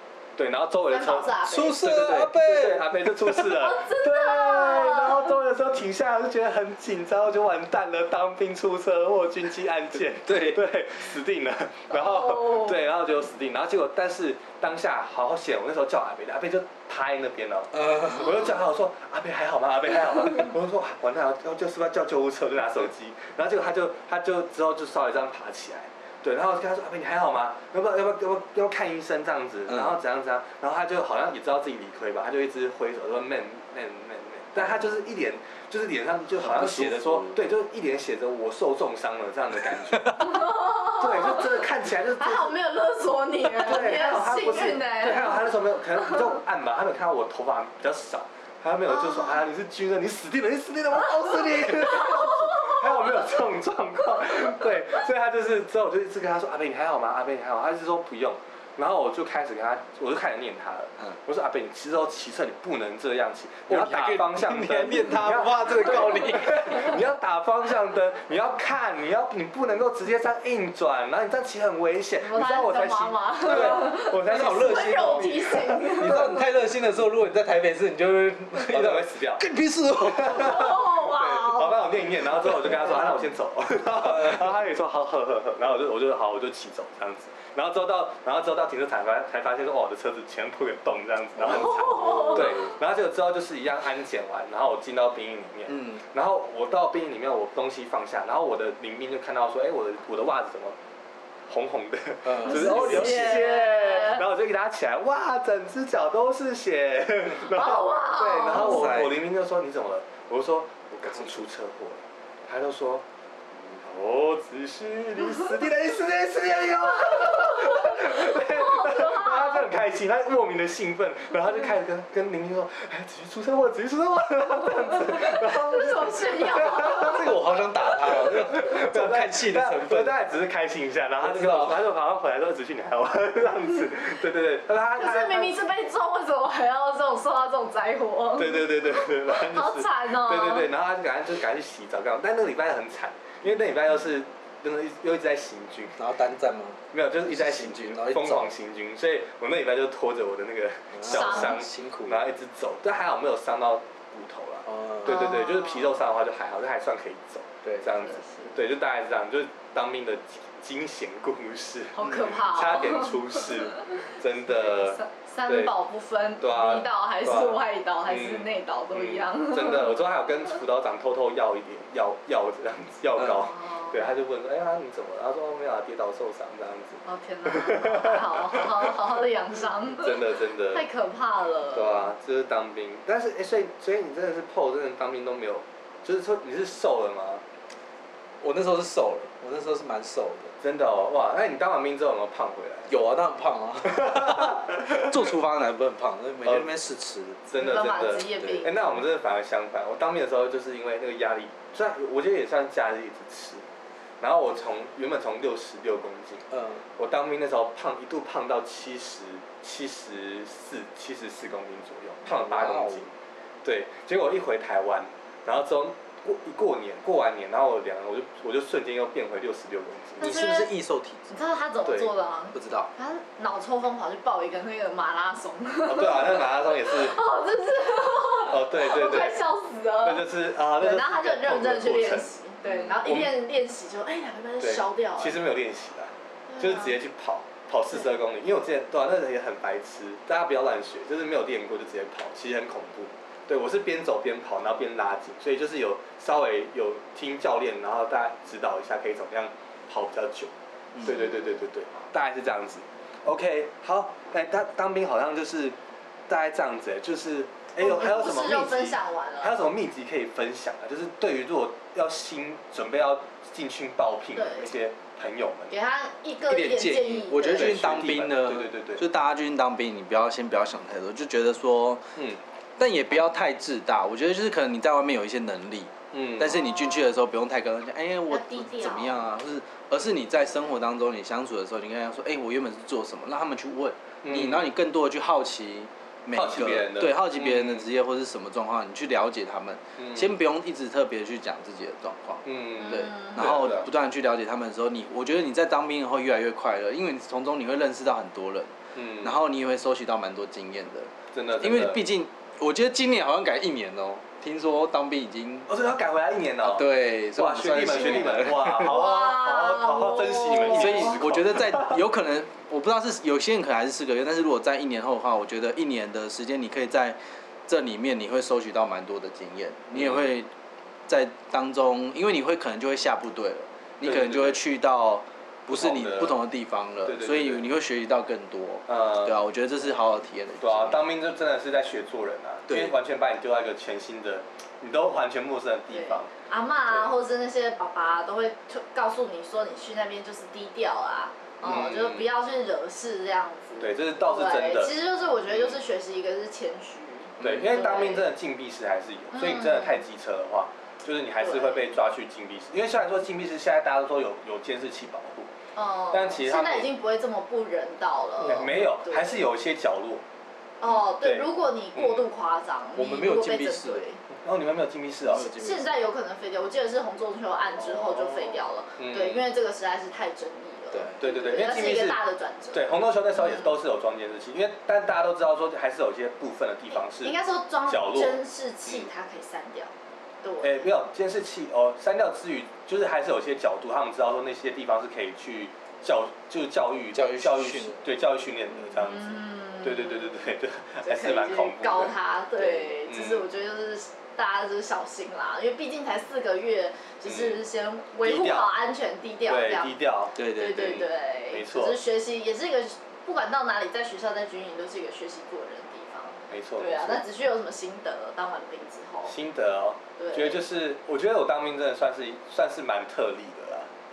对，然后周围的三车宝是阿出北，事对对了，对阿对对贝，阿北就出事了，对，然后周围的车停下来，我就觉得很紧张，就完蛋了，当兵出车祸，军机案件， 对对，死定了，然后、哦对，然后就死定，然后结果但是当下好险，我那时候叫阿北，阿北就趴在那边了。呃，我就叫他，我说阿北还好吗？阿北还好吗？ 我就说哇完蛋了，要就是不是要叫救护车，我就拿手机，然后结果他就他就之后就稍微这样爬起来，对，然后我就跟他说阿北你还好吗？要不要要不要要不要要不要看医生这样子？嗯然后怎样怎样？然后他就好像也知道自己理亏吧，他就一直挥手说 man man man man，但他就是一脸就是脸上就好像写着说很不舒服对，就是一脸写着我受重伤了这样的感 觉，对，就真的看起来就是还好没有勒索你，你对，还好他很不幸是，运呢，对，还好他那时候没有，可能比较暗吧，他没有看到我头发比较少，他没有就说啊你是军人，你死定了，你死定了，我告诉你。还好没有这种状况，对，所以他就是之后我就一直跟他说阿贝你还好吗？阿贝你还好？他就说不用，然后我就开始跟他，我就开始念他了。嗯我说阿贝，你骑车骑车你不能这样骑，你我要打方向你灯，还念他你要，哇，这个告你，你要打方向灯，你要看，你要你不能够直接这样硬转，然后你这样骑很危险。我你知道我才骑当你的妈，妈对，我才骑好热温柔提醒，你知道你太热心的时候，如果你在台北市，你就会我哦怎么会死掉？更屁事哦，哦哇好，哦，那我念一念，然后之后我就跟他说，啊，那我先 走。然后他也说好，呵呵呵。然后我就我就好，我就骑走这样子。然后之后到，然后之后到停车场才才发现说，哦，我的车子前部有洞这样子，然后很哦惨。对，然后就之后就是一样安检完，然后我进到兵营里面，嗯然后我到兵营里面，我东西放下，然后我的民兵就看到说，哎，我的我的袜子怎么红红的？嗯就是哦流血血，然后我就给他起来，哇，整只脚都是血，然后、哇哇对，然后我哇塞哦我邻兵就说你怎么了？我就说我刚出车祸了，他就说。哦，只是你死定了，你死定了，你死定了！ 对然后他就很开心，他莫名的兴奋，然后他就开始跟跟邻居说：“哎，只是出车祸，只是出车祸。”这是什么炫耀？这个我好想打他哦， 这种看戏的成对分，大家只是开心一下，然后他就我知道说，他就好像回来之后只去你还玩这样子，对对对，但他他可是明明是被撞，为什么还要这种受到这种灾祸？对对对对对，反正就是好惨哦对对对，然后他就赶快就赶快去洗澡干嘛？但那个礼拜很惨，因为那礼拜又是真的又一直在行军，然后单战吗？没有就是一直在行军行军然后，一直走疯狂行军，所以我那礼拜就拖着我的那个小伤，伤辛苦然后一直走，但还好没有伤到骨头啦。哦对对对，就是皮肉伤的话就还好，就还算可以走。对这样子是是，对，就大概是这样，就是当兵的惊惊险故事，好可怕哦差点出事，真的三。三宝不分，对啊里岛还是对啊外岛还是内岛都一样。嗯真的，我之后还有跟辅导长偷偷要一点药药这样子药膏，哦对，他就问说，哎呀你怎么了？他说哦没有啊，跌倒受伤这样子， 哦天哪，好好好好好的养伤，真的真的，太可怕了。对啊，就是当兵，但是哎、所以所以你真的是 PO 真的当兵都没有，就是说你是瘦了吗？我那时候是瘦了，我那时候是蛮瘦的。真的哦，哇！那你当完兵之后有没有胖回来？有啊，那很胖 啊。做厨房的男不是很胖，每天在那边试吃。真的没真办法的职业，对病哎、那我们真的反而相反。我当兵的时候，就是因为那个压力，虽然我觉得也算假日一直吃，然后我从原本从六十六公斤，嗯，我当兵那时候胖，一度胖到七十七十四、七十四公斤左右，胖了八公斤哦哇。对，结果一回台湾，然后之后过一过年，过完年，然后我量我就我就瞬间又变回六十六公但 斤。你是不是易瘦体质？你知道他怎么对做的吗？不知道。他脑抽风跑去报一个那个马拉松，哦，对啊，那个马拉松也是。哦，是。哦，对对我快对，笑死那了就。是啊，那对，然后他就很认真的去练习，对，然后一我们练练习就哎两个班就对，消掉了。其实没有练习啦，就是直对接啊去跑，跑四十二公里。因为我之前对啊，那时候也很白痴，大家不要乱学，就是没有练过就直接跑，其实很恐怖。对我是边走边跑，然后边拉紧，所以就是有稍微有听教练，然后大家指导一下可以怎么样跑比较久。对对对对对对，大概是这样子。OK，好，哎，当当兵好像就是大概这样子，就是哎有我们还有什么故事就秘籍分享完了还有什么秘籍可以分享啊？就是对于如果要新准备要进去报聘的对那些朋友们，给他一个一点建建议议。，我觉得对去当兵呢，对对对对就大家去当兵，你不要先不要想太多，就觉得说，嗯但也不要太自大。我觉得就是可能你在外面有一些能力，嗯但是你进去的时候不用太跟人家，哎呀我要低调怎么样啊，或是而是你在生活当中你相处的时候，你跟人家说，哎，我原本是做什么，让他们去问嗯你，然后你更多的去好奇每好奇别人个的对好奇别人的嗯职业或是什么状况，你去了解他们，嗯先不用一直特别去讲自己的状况，嗯对嗯，然后对对不断地去了解他们的时候，你我觉得你在当兵以后越来越快乐，因为你从中你会认识到很多人，嗯然后你也会收集到蛮多经验的，真的，因为真的毕竟我觉得今年好像改一年哦、听说当兵已经哦，所以要改回来一年啊哦，，对，所以我哇，们学算弟们是学弟们，哇，好好哇好好好好珍惜你们一所年的以时光，我觉得在有可能，我不知道是有些人可能还是四个月，但是如果在一年后的话，我觉得一年的时间你可以在这里面你会收取到蛮多的经验，你也会在当中，因为你会可能就会下部队了，你对可能就会去到不是不同你的不同的地方了对对，对所以对你会学习到更多。呃对啊，我觉得这是好好体验的一个对啊，经验。当兵就真的是在学做人啊，因对为完全把你丢到一个全新的，你都完全陌生的地对方。阿嬷啊，对或者是那些爸爸啊都会就告诉你说，你去那边就是低调啊，哦，嗯就是不要去惹事这样子。对，这是倒是真对的其。实就是我觉得就是学习一个是谦虚，对，嗯因为当兵真的禁闭室还是有，嗯所以你真的太机车的话，就是你还是会被抓去禁闭室。因为虽然说禁闭室现在大家都说有有监视器保护，嗯，但其实他现们在已经不会这么不人道了。哎没有，嗯对还是有一些角落。哦，对，对嗯如果你过度夸张，我你们没有如果被禁闭针室对然后你们没有禁闭室哦，现在有可能废掉，我记得是红中秋案之后就废掉了，嗯对，因为这个实在是太争议了，对对对对，对，因为它禁是一闭个室大的转折，对红豆球那时候也都是有装监视器，因为但大家都知道说还是有一些部分的地方是应该说装角落嗯监视器它可以删掉，哎、对，没有监视器哦，删掉之余，就是还是有些角度，他们知道说那些地方是可以去教，就是教育教育教育训对教育训练的这样子。嗯对对对对对对，还可是以蛮恐去怖告的。他，对，嗯就是我觉得就是大家就是小心啦，因为毕竟才四个月，就是先维护嗯低调好安全，低调这对，样低，调。对对对对，对对，没错就是学习也是一个，不管到哪里，在学校在军营都是一个学习做人的地方。没错。对啊，没那错子旭有什么心得？当完兵之后，心得哦，对觉得就是，我觉得我当兵真的算是算是蛮特例的啦。